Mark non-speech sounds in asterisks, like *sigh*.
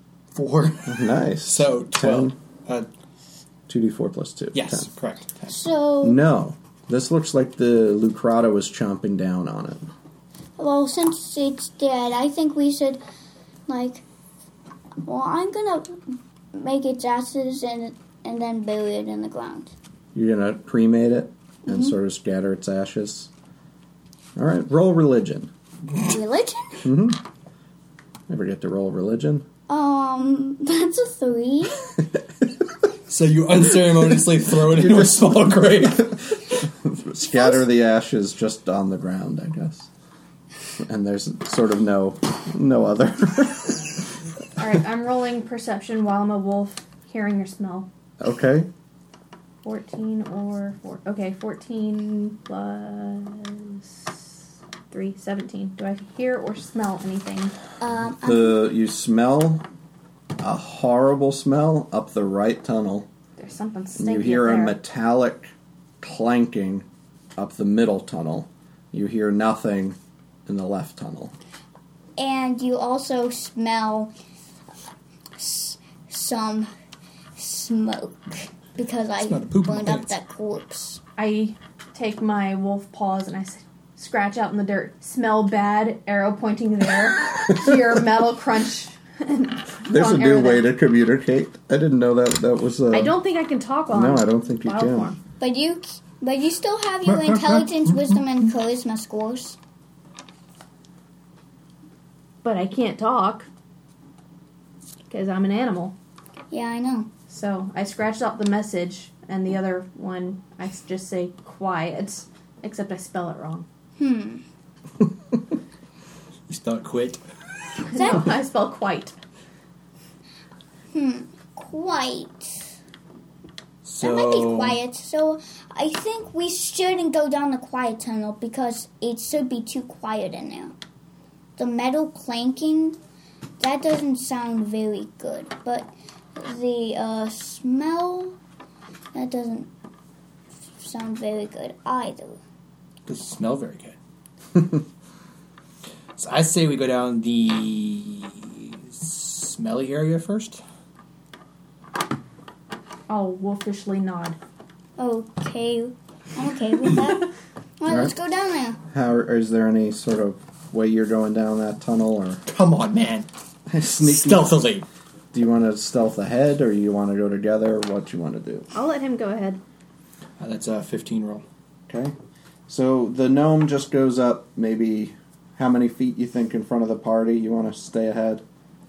*laughs* 2. 4. Nice. so, 12. Ten. Uh, 2d4 plus 2. yes, Ten. correct. 10. So, No. This looks like the Lucrata was chomping down on it. Well, since it's dead, I think we should, like, well, I'm gonna make its ashes and and then bury it in the ground. You're going to cremate it and Mm-hmm. sort of scatter its ashes. All right, roll religion. Religion? Never get Mm-hmm. to roll religion. Um, *laughs* that's a three. So you *laughs* unceremoniously throw it into a small grave. Scatter the ashes just on the ground, I guess. And there's sort of no no other. *laughs* All right, I'm rolling perception while I'm a wolf, hearing or smell. okay. 14 or 4. Okay, 14 plus 3, 17. Do I hear or smell anything? Um, I- The you smell a horrible smell up the right tunnel. There's something And stinky. you hear up a there. metallic clanking up the middle tunnel. You hear nothing in the left tunnel. and you also smell s- some smoke because I Smell the poop in my burned up pants. that corpse. I take my wolf paws and I s- scratch out in the dirt. Smell bad, arrow pointing *laughs* there. hear metal crunch. There's a on new arrow way there. to communicate. I didn't know that that was a I don't think I can talk on No, I don't think you wild can. form. But you, c- but you still have your Mm-hmm. intelligence, wisdom, and charisma scores. But I can't talk. Because I'm an animal. Yeah, I know. So I scratched out the message, and the other one I s- just say quiet, except I spell it wrong. *laughs* Hmm. You spell quit. No, I spell quite. Hmm. Quite. So That might be quiet. So I think we shouldn't go down the quiet tunnel because it should be too quiet in there. The metal clanking, that doesn't sound very good. But the uh, smell, that doesn't sound very good either. Doesn't smell very good. *laughs* so I say we go down the smelly area first. I'll wolfishly nod. Okay, I'm okay with that. All right, let's go down there. How is there any sort of way you're going down that tunnel or *laughs* Come on, man. sneaky? Stealthily. Do you want to stealth ahead or you want to go together? What you want to do? I'll let him go ahead. Uh, that's a 15 roll. Okay. So the gnome just goes up maybe how many feet you think in front of the party? You want to stay ahead?